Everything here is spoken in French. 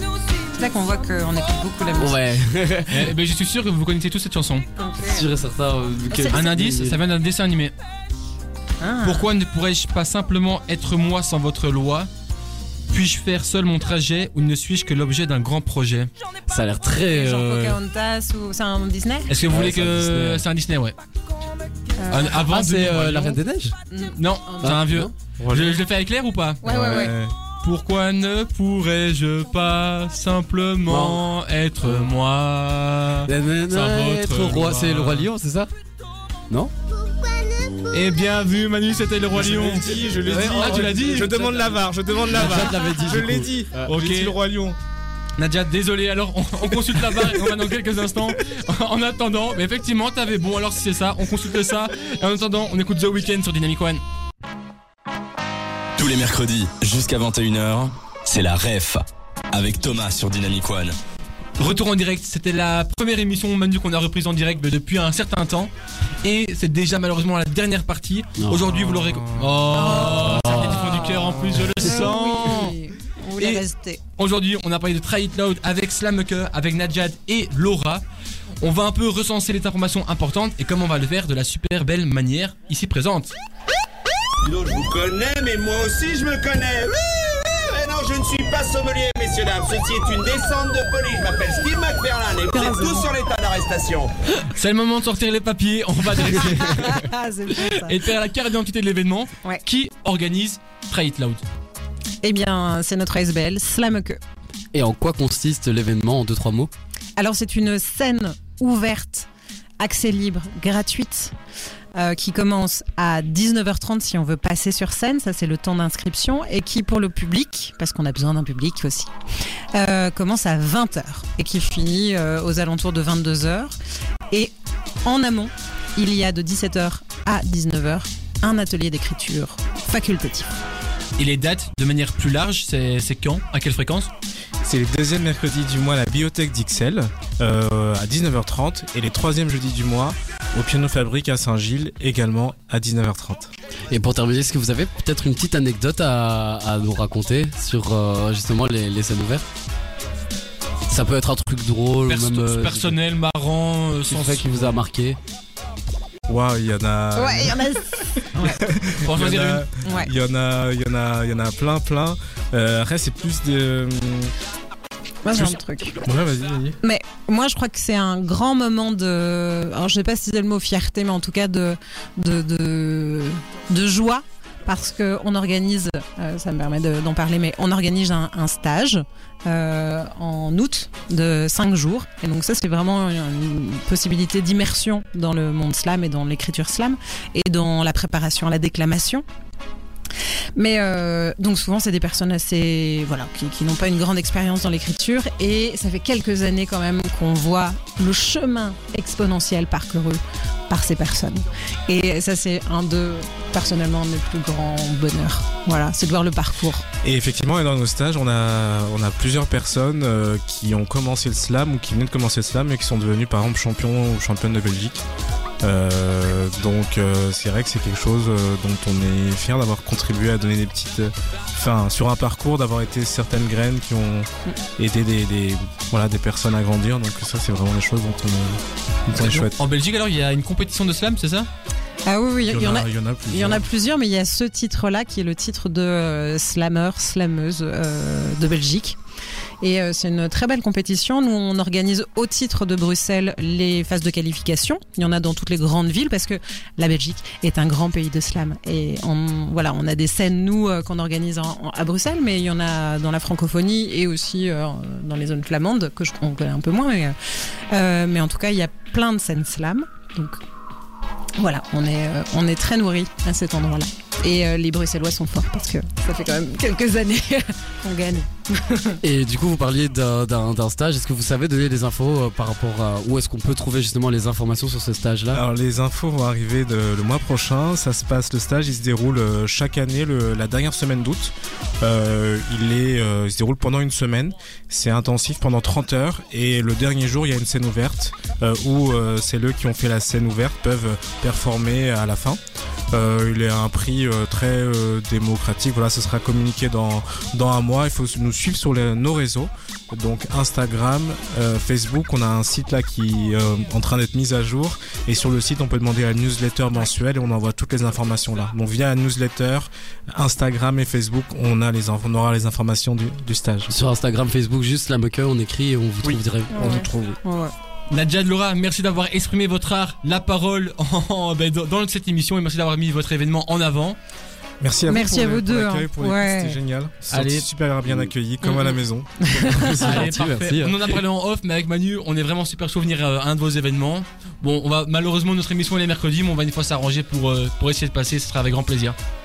C'est là qu'on voit qu'on écoute beaucoup la musique. Ouais, Eh ben, Je suis sûr que vous connaissez tous cette chanson. sûr et certain. euh, Un indice, ça vient d'un dessin animé. Ah. Pourquoi ne pourrais-je pas simplement être moi sans votre loi? Puis-je faire seul mon trajet ou ne suis-je que l'objet d'un grand projet Ça a l'air très. Genre euh, Pocahontas ou c'est un Disney Est-ce que vous Ouais, voulez que c'est un Disney ouais. Euh, Un- Avant Ah, c'est euh, la. Reine des Neiges Non, c'est un vieux. Je, je le fais avec l'air ou pas Ouais, ouais, ouais. Pourquoi ne pourrais-je pas simplement être moi? Votre Être roi, c'est le roi lion, c'est ça? Non Et bien vu Manu, c'était le roi Je lion. l'ai dit, je l'ai dit. ah, tu l'as dit Je demande la VAR, je demande la VAR. dit. Je l'ai dit. Ok. Le roi lion. Nadia, désolé, alors on, on consulte la barre et on va dans quelques instants. En attendant, mais effectivement, t'avais bon, alors si c'est ça, on consulte ça. Et en attendant, on écoute The Weeknd sur Dynamic One. Tous les mercredis jusqu'à 21h, c'est la REF avec Thomas sur Dynamic One. Retour en direct, c'était la première émission Manu qu'on a reprise en direct depuis un certain temps et c'est déjà malheureusement la dernière partie. Aujourd'hui vous l'aurez... Oh, ça vient du fond du cœur en plus, je le sens. Oui, on voulait Et- rester. Aujourd'hui, on a parlé de Try It Loud avec Slamke, avec Najad et Laura. On va un peu recenser les informations importantes et comme on va le faire de la super belle manière ici présente. Je vous connais, mais moi aussi je me connais. Oui, je ne suis pas sommelier, messieurs, dames. Ceci est une descente de police. Je m'appelle Steve McFarlane et vous êtes tous sur l'état d'arrestation. C'est le moment de sortir les papiers, on va dresser Ah, c'est bon ça. et de faire la carte d'identité de l'événement Ouais. qui organise Try It Loud. Eh bien, c'est notre ASBL, Slamke. Et en quoi consiste l'événement en deux trois mots? Alors, c'est une scène ouverte, accès libre, gratuite, euh, qui commence à 19h30 si on veut passer sur scène, ça c'est le temps d'inscription, et qui pour le public, parce qu'on a besoin d'un public aussi, euh, commence à 20h et qui finit euh, aux alentours de 22h. Et en amont, il y a de 17h à 19h un atelier d'écriture facultatif. Et les dates, de manière plus large, c'est quand? À quelle fréquence? C'est les deuxièmes mercredis du mois à la bibliothèque d'Ixelles euh, à 19h30 et les troisièmes jeudis du mois au Piano Fabrique à Saint-Gilles également à 19h30. Et pour terminer, est-ce que vous avez peut-être une petite anecdote à, à nous raconter sur euh, justement les, les scènes ouvertes? Ça peut être un truc drôle, Perso- ou même euh, Personnel, marrant, euh, sans fait qui vous a marqué? Waouh, il y en a. Ouais, il y en a. Pour en Il y, choisir en a, une. Ouais. il y en a, il y en a, il y en a plein, plein. Euh, après, c'est plus de. Moi j'ai un Juste- truc. Ouais, vas-y, vas-y. Moi, je crois que c'est un grand moment de. Alors, je sais pas si c'est le mot fierté, mais en tout cas de de de, de joie parce que on organise. euh, ça me permet de- d'en parler, mais on organise un, un stage euh, en août de 5 jours. Et donc ça, c'est vraiment une possibilité d'immersion dans le monde slam et dans l'écriture slam et dans la préparation à la déclamation. Mais euh, donc souvent c'est des personnes assez voilà qui, n'ont pas une grande expérience dans l'écriture. Et ça fait quelques années quand même qu'on voit le chemin exponentiel parcouru par ces personnes. Et ça c'est un de personnellement mes plus grands bonheurs. Voilà c'est de voir le parcours. Et effectivement, dans nos stages, on a, on a plusieurs personnes euh, qui ont commencé le slam ou qui venaient de commencer le slam et qui sont devenus par exemple champions ou championnes de Belgique. Euh, donc euh, c'est vrai que c'est quelque chose euh, dont on est fier d'avoir contribué à donner des petites, euh, enfin sur un parcours d'avoir été certaines graines qui ont aidé des, des voilà des personnes à grandir. Donc ça c'est vraiment des choses dont on est, dont on est chouette. En Belgique, alors, il y a une compétition de slam, c'est ça? Ah oui oui il y, en a il y en a il y en a plusieurs. plusieurs, mais il y a ce titre-là qui est le titre de euh, slammer, slameuse euh, de Belgique. Et euh, c'est une très belle compétition. Nous, on organise au titre de Bruxelles les phases de qualification. Il y en a dans toutes les grandes villes parce que la Belgique est un grand pays de slam. Et on, voilà, on a des scènes, nous, euh, qu'on organise en- en- à Bruxelles, mais il y en a dans la francophonie et aussi euh, dans les zones flamandes, que je on connaît un peu moins. Mais, euh, euh, mais en tout cas, il y a plein de scènes slam. Donc voilà, on est, on est très nourris à cet endroit-là. Et euh, les Bruxellois sont forts parce que ça fait quand même quelques années qu'on gagne. Et du coup, vous parliez d'un- stage. Est-ce que vous savez donner des infos euh, par rapport à où est-ce qu'on peut trouver justement les informations sur ce stage-là? Alors les infos vont arriver de- le mois prochain. Ça se passe, le stage, il se déroule euh, chaque année le- la dernière semaine d'août. Euh, il est, euh, il se déroule pendant une semaine. C'est intensif pendant 30 heures et le dernier jour, il y a une scène ouverte euh, où euh, c'est eux qui ont fait la scène ouverte peuvent performer à la fin. Euh, il est à un prix euh, très euh, démocratique. Voilà, ce sera communiqué dans dans un mois. Il faut nous suivre sur les- nos réseaux, donc Instagram, euh, Facebook. On a un site là qui est en train d'être mis à jour. Et sur le site, on peut demander la newsletter mensuelle et on envoie toutes les informations là. Donc via la newsletter, Instagram et Facebook, on a les on aura les informations du, du stage. Sur Instagram, Facebook, juste la moqueur, on écrit et on vous Oui. trouve direct. On nous trouve. Ouais. Nadja de Laura, merci d'avoir exprimé votre art, la parole en- ben, dans, cette émission et merci d'avoir mis votre événement en avant. Merci à vous. Merci pour à le- vous pour deux, l'accueil, hein. pour l'écoute, Ouais. C'était génial. Allez. Super bien accueilli, comme à la maison. C'est Allez, gentil, parfait. merci. On en a parlé en off, mais avec Manu, on est vraiment super souvenir à un de vos événements. Bon, on va malheureusement notre émission est les mercredis, mais on va une fois s'arranger pour euh, pour essayer de passer. Ce sera avec grand plaisir.